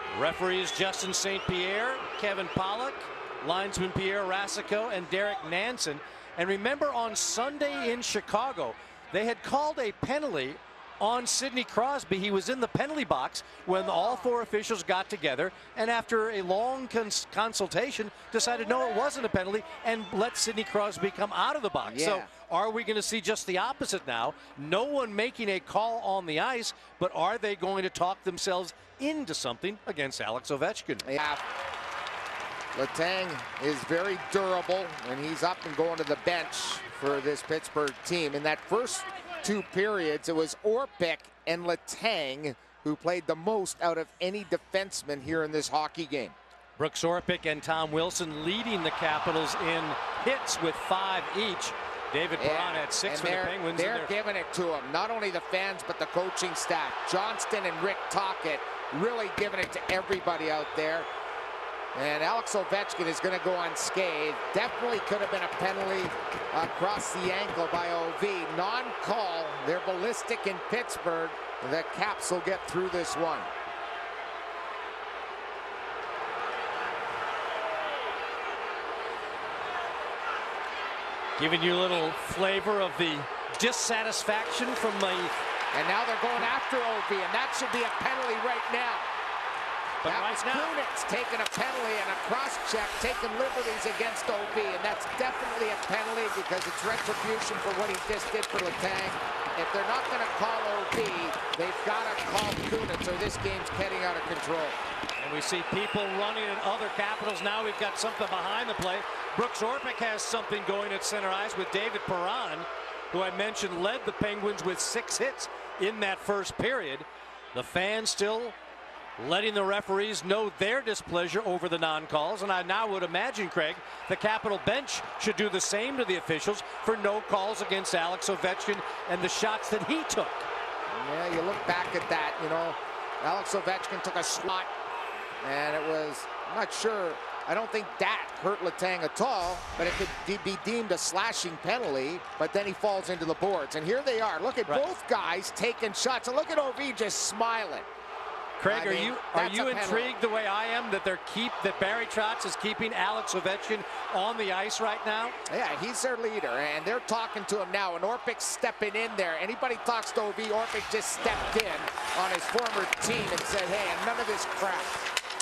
Referees Justin St. Pierre, Kevin Pollock, linesman Pierre Racicot, and Derek Nansen. And remember on Sunday in Chicago, they had called a penalty on Sidney Crosby. He was in the penalty box when all four officials got together and after a long cons- consultation decided no, it wasn't a penalty and let Sidney Crosby come out of the box. So are we going to see just the opposite now? No one making a call on the ice, but are they going to talk themselves into something against Alex Ovechkin? Yeah. Letang is very durable, and he's up and going to the bench for this Pittsburgh team. In that first two periods, it was Orpik and Letang who played the most out of any defenseman here in this hockey game. Brooks Orpik and Tom Wilson leading the Capitals in hits with five each. David Perron had six and for the Penguins. They're and they're- giving it to him. Not only the fans, but the coaching staff. Johnston and Rick Tocchet really giving it to everybody out there. And Alex Ovechkin is going to go unscathed. Definitely could have been a penalty across the ankle by OV. Non-call. They're ballistic in Pittsburgh. The Caps will get through this one. Giving you a little flavor of the dissatisfaction from the And now they're going after OV, and that should be a penalty right now. But that right now- Kunitz taking a penalty and a cross check, taking liberties against OV, and that's definitely a penalty because it's retribution for what he just did for Letang. If they're not going to call OV, they've got to call Kunitz, or this game's getting out of control. And we see people running at other capitals. Now we've got something behind the play. Brooks Orpik has something going at center ice with David Perron, who I mentioned led the Penguins with six hits in that first period. The fans still letting the referees know their displeasure over the non-calls. And I now would imagine, Craig, the Capital bench should do the same to the officials for no calls against Alex Ovechkin and the shots that he took. Yeah, you look back at that, you know, Alex Ovechkin took a shot, and it was, I'm not sure, I don't think that hurt Letang at all, but it could de- be deemed a slashing penalty, but then he falls into the boards. And here they are. Look at Right. both guys taking shots, and look at OV just smiling. Craig, I are mean, you are you intrigued the way I am that they're keep that Barry Trotz is keeping Alex Ovechkin on the ice right now? Yeah, he's their leader, and they're talking to him now, and Orpik's stepping in there. Anybody talks to OV, Orpik just stepped in on his former team and said, hey, none of this crap.